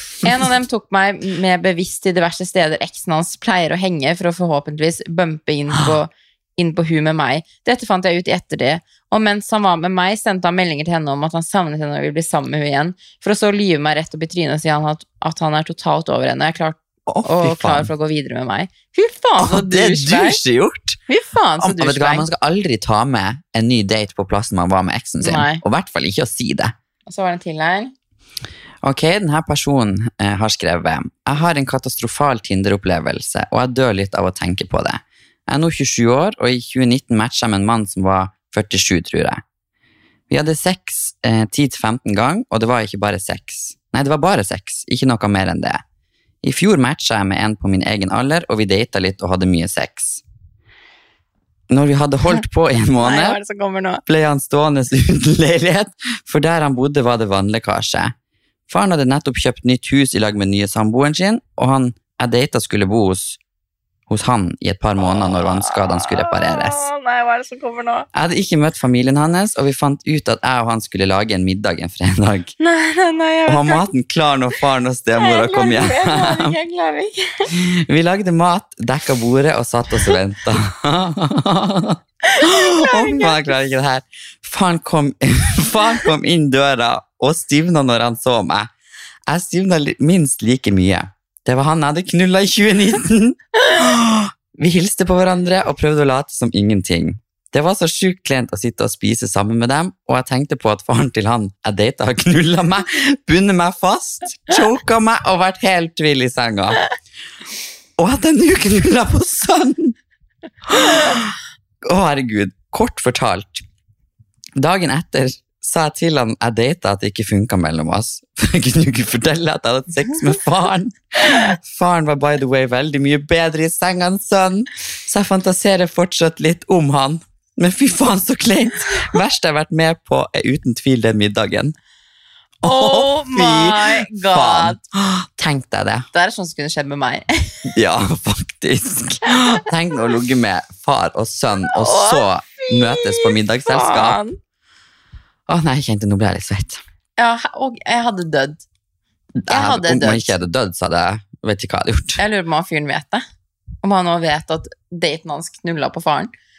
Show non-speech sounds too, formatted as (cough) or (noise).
En av dem tok meg med bevisst til diverse steder eksen hans pleier å henge for å forhåpentligvis bumpe inn på inn på hun med meg. Dette fant jeg ut i ettertid. Og mens han var med meg, sendte han meldinger til henne om at han savnet henne og ville bli sammen med henne igjen, for å så lyve meg rett opp i trynet og si han at, at han er totalt over henne og er klar, Å, fy og klar faen. for å gå videre med meg. Fy faen, Å, så det er douchebag! douche gjort! Fy faen, så Am- Vet du hva, Man douchebag. skal aldri ta med en ny date på plassen man var med eksen sin. Nei. Og i hvert fall ikke å si det. Og så var det en til her. Ok, denne personen eh, har skrevet Jeg har en katastrofal Tinder-opplevelse, og jeg dør litt av å tenke på det. Jeg er nå 27 år, og i 2019 matcha jeg med en mann som var 47, tror jeg. Vi hadde sex eh, 10-15 gang, og det var ikke bare sex. Nei, det var bare sex, ikke noe mer enn det. I fjor matcha jeg med en på min egen alder, og vi data litt og hadde mye sex. Når vi hadde holdt på i en Nei, måned hva er det som kommer nå? ble han stående (laughs) uten leilighet, for der han bodde var det vannlekkasje. Faren hadde nettopp kjøpt nytt hus i lag med den nye samboeren sin, og han jeg data skulle bo hos, hos han i et par måneder når vannskadene skulle repareres. Åh, Nei, hva er det som kommer nå? Jeg hadde ikke møtt familien hans, og vi fant ut at jeg og han skulle lage en middag en fredag. Nei, nei, nei, jeg vet Og ha maten klar når faren og Nei, stemora jeg kom klarer hjem. ikke, Jeg klarer ikke, jeg klarer ikke. Vi lagde mat, dekka bordet og satt oss og venta. jeg klarer ikke det her. Faren kom, (laughs) faren kom inn døra og stivna når han så meg. Jeg stivna li- minst like mye. Det var han jeg hadde knulla i 2019. (gasps) Vi hilste på hverandre og prøvde å late som ingenting. Det var så sjukt klent å sitte og spise sammen med dem, og jeg tenkte på at faren til han jeg data, har knulla meg, bundet meg fast, choka meg og vært helt vill i senga. Og at jeg nå knulla på sønnen! Å, herregud. Kort fortalt. Dagen etter sa jeg til han jeg data at det ikke funka mellom oss. (laughs) For jeg kunne jo ikke fortelle at jeg hadde hatt sex med faren. Faren var by the way veldig mye bedre i senga enn sønnen, så jeg fantaserer fortsatt litt om han. Men fy faen, så kleint! Verst jeg har vært med på, er uten tvil den middagen. (laughs) Å, Oh fy my god. faen. Tenk deg det. Det er sånn som kunne skjedd med meg. Ja, faktisk. Tenk å ligge med far og sønn, og så møtes på middagsselskap. Faen. Å nei, jeg kjente nå ble jeg litt svett. Ja, og jeg hadde dødd. Jeg hadde Om dødd. man ikke hadde dødd, så hadde jeg vet ikke hva jeg hadde gjort. Jeg lurer på om han fyren vet det. Om han nå vet at daten hans knulla på faren.